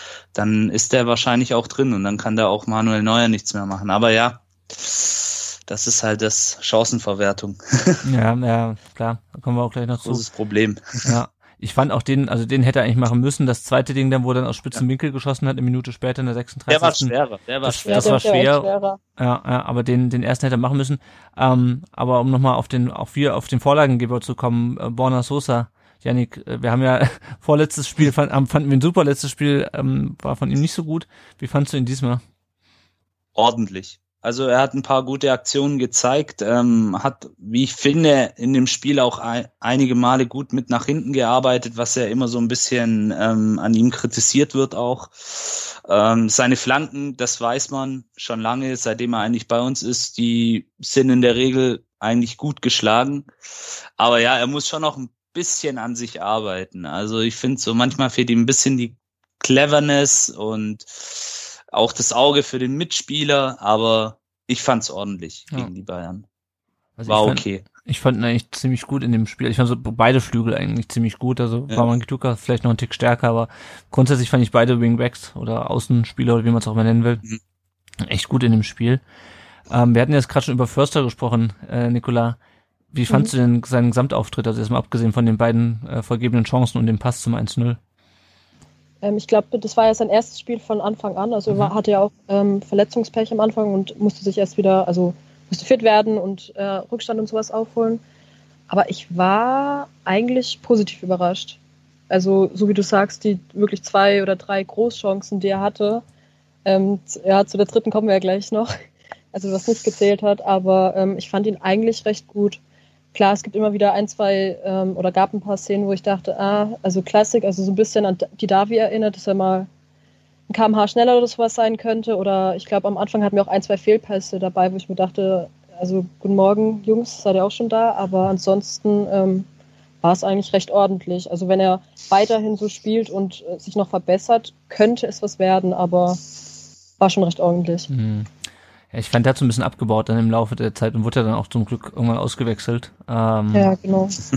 dann ist der wahrscheinlich auch drin und dann kann da auch Manuel Neuer nichts mehr machen. Aber ja, das ist halt das Chancenverwertung. Ja, ja, klar, da kommen wir auch gleich noch zu. Großes Problem. Ja, ich fand auch den, also den hätte er eigentlich machen müssen. Das zweite Ding dann, wo er dann aus spitzen Winkel geschossen hat, eine Minute später in der 36. Der war schwerer, der war das, schwer. Das war schwer. Ja, ja, aber den, den ersten hätte er machen müssen. Ähm, aber um nochmal auf den, auch wir auf den Vorlagengeber zu kommen, äh, Borna Sosa, Janik, äh, wir haben ja vorletztes Spiel, fand, fanden wir ein super, letztes Spiel ähm, war von ihm nicht so gut. Wie fandst du ihn diesmal? Ordentlich. Also er hat ein paar gute Aktionen gezeigt, ähm, hat, wie ich finde, in dem Spiel auch ein, einige Male gut mit nach hinten gearbeitet, was ja immer so ein bisschen ähm, an ihm kritisiert wird auch. Ähm, seine Flanken, das weiß man schon lange, seitdem er eigentlich bei uns ist, die sind in der Regel eigentlich gut geschlagen. Aber ja, er muss schon noch ein bisschen an sich arbeiten. Also ich finde so, manchmal fehlt ihm ein bisschen die Cleverness und auch das Auge für den Mitspieler, aber ich fand's ordentlich ja. gegen die Bayern. Also war ich fand, okay. Ich fand ihn eigentlich ziemlich gut in dem Spiel. Ich fand so beide Flügel eigentlich ziemlich gut. Also ja. war man Gituka vielleicht noch ein Tick stärker, aber grundsätzlich fand ich beide Wingbacks oder Außenspieler oder wie man es auch mal nennen will, mhm. echt gut in dem Spiel. Ähm, wir hatten jetzt gerade schon über Förster gesprochen, äh, Nicola. Wie fandst mhm. du denn seinen Gesamtauftritt, also erstmal abgesehen von den beiden äh, vergebenen Chancen und dem Pass zum 1-0? Ähm, ich glaube, das war ja sein erstes Spiel von Anfang an. Also mhm. er hatte ja auch ähm, Verletzungspech am Anfang und musste sich erst wieder, also musste fit werden und äh, Rückstand und sowas aufholen. Aber ich war eigentlich positiv überrascht. Also, so wie du sagst, die wirklich zwei oder drei Großchancen, die er hatte. Ähm, ja, zu der dritten kommen wir ja gleich noch. Also, was nicht gezählt hat. Aber ähm, ich fand ihn eigentlich recht gut klar, es gibt immer wieder ein, zwei ähm, oder gab ein paar Szenen, wo ich dachte, ah, also Klassik, also so ein bisschen an die Davi erinnert, dass er mal ein kmh schneller oder sowas sein könnte. Oder ich glaube, am Anfang hatten wir auch ein, zwei Fehlpässe dabei, wo ich mir dachte, also guten Morgen, Jungs, seid ihr auch schon da? Aber ansonsten ähm, war es eigentlich recht ordentlich. Also wenn er weiterhin so spielt und äh, sich noch verbessert, könnte es was werden, aber war schon recht ordentlich. Mhm. Ich fand, der hat so ein bisschen abgebaut dann im Laufe der Zeit und wurde dann auch zum Glück irgendwann ausgewechselt. Ähm, ja, genau.